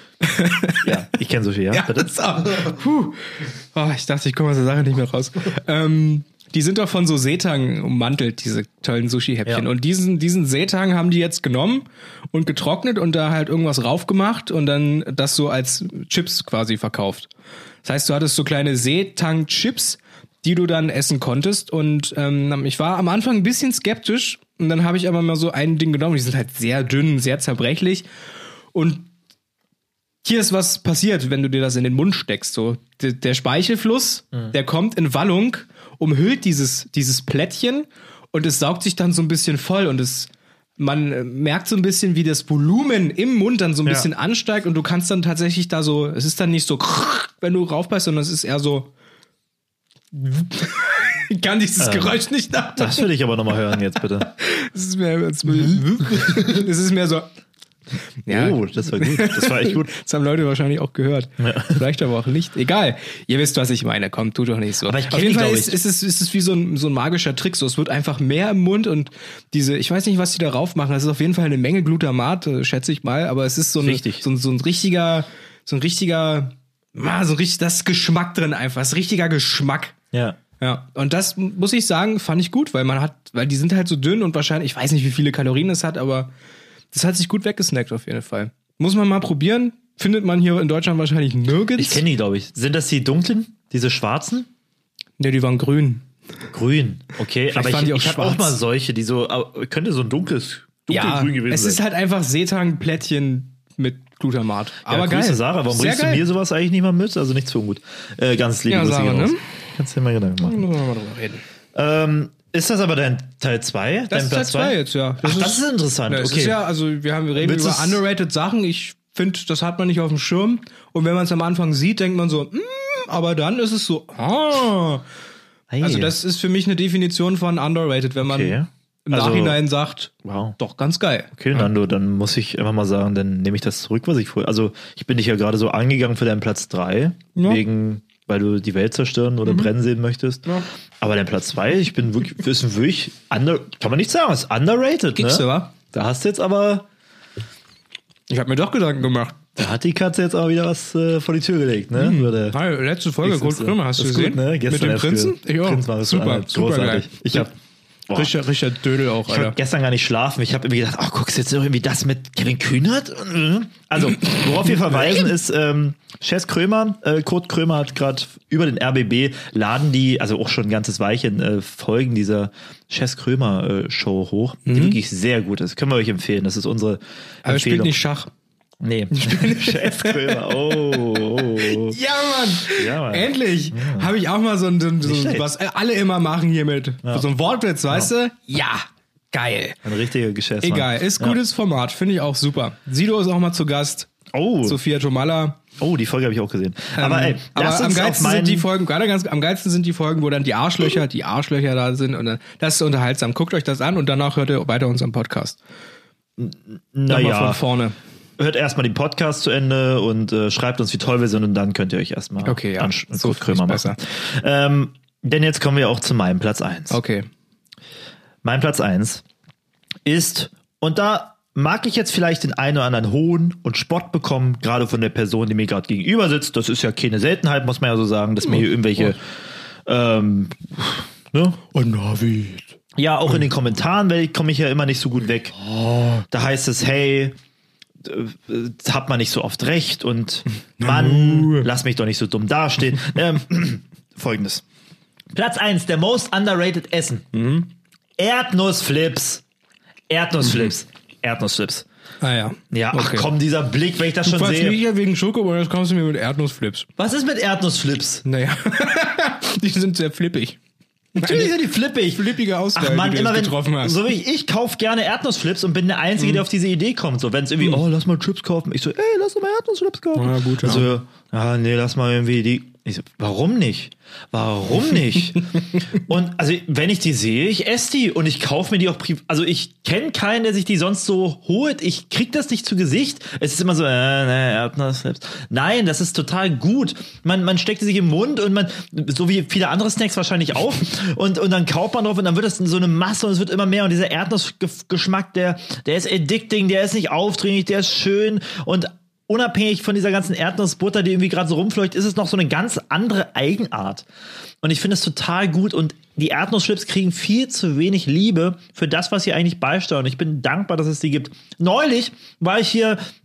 ja, ich kenne so viel, ja. Bitte? Das auch. Puh. Oh, ich dachte, ich komme aus der Sache nicht mehr raus. Ähm, die sind doch von so Seetang ummantelt, diese tollen Sushi-Häppchen. Ja. Und diesen, diesen Seetang haben die jetzt genommen und getrocknet und da halt irgendwas raufgemacht und dann das so als Chips quasi verkauft. Das heißt, du hattest so kleine Seetang-Chips, die du dann essen konntest. Und ähm, ich war am Anfang ein bisschen skeptisch und dann habe ich aber mal so ein Ding genommen. Die sind halt sehr dünn, sehr zerbrechlich. Und hier ist was passiert, wenn du dir das in den Mund steckst. So, D der Speichelfluss, Mhm. der kommt in Wallung, umhüllt dieses, dieses Plättchen und es saugt sich dann so ein bisschen voll und es. Man äh, merkt so ein bisschen, wie das Volumen im Mund dann so ein Ja. bisschen ansteigt und du kannst dann tatsächlich da so, es ist dann nicht so, wenn du raufbeißt, sondern es ist eher so. Ich kann dieses Geräusch nicht nachmachen. Ähm, Das will ich aber nochmal hören jetzt, bitte. Es ist mehr, es ist mehr so. Ja, Mhm. Oh, das war gut. Das war echt gut. das haben Leute wahrscheinlich auch gehört. Vielleicht aber auch nicht. Egal. Ihr wisst, was ich meine. Komm, tu doch nicht so. Aber ich kenn Auf jeden die, Fall glaub ist, ich. ist, es, ist es wie so ein, so ein magischer Trick. So, es wird einfach mehr im Mund und diese, ich weiß nicht, was die da rauf machen. Das ist auf jeden Fall eine Menge Glutamat, äh, schätze ich mal. Aber es ist so, eine, Richtig. so, ein, so ein richtiger, so ein richtiger, ah, so ein richtig, das ist Geschmack drin einfach. Das ist richtiger Geschmack. Ja. Ja, und das muss ich sagen, fand ich gut, weil man hat, weil die sind halt so dünn und wahrscheinlich, ich weiß nicht, wie viele Kalorien es hat, aber das hat sich gut weggesnackt auf jeden Fall. Muss man mal probieren. Findet man hier in Deutschland wahrscheinlich nirgends. Ich kenne die, glaube ich. Sind das die dunklen? Diese schwarzen? ne, die waren grün. Grün. Okay, aber waren ich, die auch ich habe auch schwarz. mal solche, die so, aber könnte so ein dunkles, dunkelgrün gewesen es sein. ist halt einfach Seetang-Plättchen mit Glutamat. Ja, halt Aber geil. Grüße Sarah, warum Sehr bringst geil. du mir sowas eigentlich nicht mal mit? Also nicht zu ungut. Äh, ganz liebe Ja, Grüße Sarah, gehen raus. ne? Kannst dir mal Gedanken machen. Müssen wir mal drüber reden. Ähm, ist das aber dein Teil 2? Das dein ist Teil Platz 2 zwei? jetzt, ja. Ach, das ist interessant. Ne, es okay. ist ja, also wir, haben, wir reden Willst über du's- underrated Sachen. Ich finde, das hat man nicht auf dem Schirm. Und wenn man es am Anfang sieht, denkt man so, mm, aber dann ist es so, ah. Hey. Also das ist für mich eine Definition von underrated, wenn man Okay. im Also- Nachhinein sagt, Wow. doch ganz geil. Okay, Nando, dann muss ich einfach mal sagen, dann nehme ich das zurück, was ich vorher. Also, ich bin dich ja gerade so angegangen für deinen Platz 3. Ja. Mhm. Wegen weil du die Welt zerstören oder brennen sehen möchtest. Aber dein Platz zwei, ich bin wirklich, das ist wirklich, under, kann man nicht sagen, ist underrated. Gibst ne? du, wa? Da hast du jetzt aber, Ich habe mir doch Gedanken gemacht. da hat die Katze jetzt auch wieder was äh, vor die Tür gelegt, ne? Würde- Hi, letzte Folge, Nächstes Gold Krümmer, Jahr. Mhm. hast du Das ist gut, gesehen? ne? Mit Gestern dem erst Prinzen? gehört. Prinz war das super, einer. super Großartig. geil. Ich hab, boah, ich Richard, Richard Dödel auch, Alter. hab gestern gar nicht schlafen. Ich habe irgendwie gedacht, ach, guckst du jetzt irgendwie das mit Kevin Kühnert? Also, worauf wir verweisen ist, ähm, Chess Krömer, äh, Kurt Krömer hat gerade über den RBB laden die, also auch schon ein ganzes Weilchen, äh, Folgen dieser Chess Krömer äh, Show hoch, die wirklich sehr gut ist. Können wir euch empfehlen. Das ist unsere Mhm. Aber er spielt Empfehlung. nicht Schach. Nee. Chess Krömer. Oh, oh, oh. Ja, Mann! Ja, Mann. Endlich! Habe ich auch mal so ein, so ein so, schlecht. was alle immer machen hiermit. So ein Wortwitz, weißt du? Ja! Geil! Ein richtiger Geschäftsmann. Egal, ist gutes Format, finde ich auch super. Sido ist auch mal zu Gast. Oh. Sophia Tomalla. Oh, die Folge habe ich auch gesehen. aber ey, Ähm, lass aber am uns auf geilsten meinen, sind die Folgen, gerade ganz, am geilsten sind die Folgen, wo dann die Arschlöcher, die Arschlöcher da sind und dann, das ist unterhaltsam. Guckt euch das an und danach hört ihr weiter unseren Podcast. Nochmal naja, von vorne. hört erstmal den Podcast zu Ende und äh, schreibt uns, wie toll wir sind und dann könnt ihr euch erstmal Okay, ja. ansch- So finde Kurt ich Krömer besser. machen. Ähm, denn jetzt kommen wir auch zu meinem Platz eins. Okay. Mein Platz eins ist, und da mag ich jetzt vielleicht den einen oder anderen Hohn und Spott bekommen, gerade von der Person, die mir gerade gegenüber sitzt. Das ist ja keine Seltenheit, muss man ja so sagen, dass Hm. mir hier irgendwelche ähm, ne, Und Navid. Ja, auch in Hm. den Kommentaren weil ich- komme ich ja immer nicht so gut weg. Oh. Da heißt es, hey, äh, äh, hat man nicht so oft recht und Mann, lass mich doch nicht so dumm dastehen. ähm, Folgendes. Platz 1, der most underrated Essen. Mhm. Erdnussflips. Erdnussflips. Mhm. Erdnussflips. Ah ja. Ja, ach komm, dieser Blick, wenn ich das Du schon fragst sehe. mich ja wegen Schoko und jetzt kommst du mir mit Erdnussflips. Was ist mit Erdnussflips? Naja. die sind sehr flippig. Natürlich sind die flippig. Flippige Ausgabe, Ach man, die du immer jetzt wenn, getroffen hast. Mhm. so wie ich, ich kaufe gerne Erdnussflips und bin der Einzige, der auf diese Idee kommt. So, wenn es irgendwie, oh, lass mal Chips kaufen. Ich so, ey, lass doch mal Erdnussflips kaufen. Ja, Mhm. gut, ja. Also, ah, nee, lass mal irgendwie die. Ich so, warum nicht? Warum nicht? und also, wenn ich die sehe, ich esse die und ich kaufe mir die auch privat. Also, ich kenne keinen, der sich die sonst so holt. Ich krieg das nicht zu Gesicht. Es ist immer so, äh, ne, Erdnussflips. Nein, das ist total gut. Man, man steckt die sich im Mund und man, so wie viele andere Snacks wahrscheinlich auch. Und, und dann kaut man drauf und dann wird das in so eine Masse und es wird immer mehr. Und dieser Erdnussgeschmack, der, der ist addicting, der ist nicht aufdringlich, der ist schön und unabhängig von dieser ganzen Erdnussbutter, die irgendwie gerade so rumfleucht, ist es noch so eine ganz andere Eigenart. Und ich finde es total gut und die Erdnusschips kriegen viel zu wenig Liebe für das, was sie eigentlich beisteuern. Ich bin dankbar, dass es die gibt. Neulich war ich hier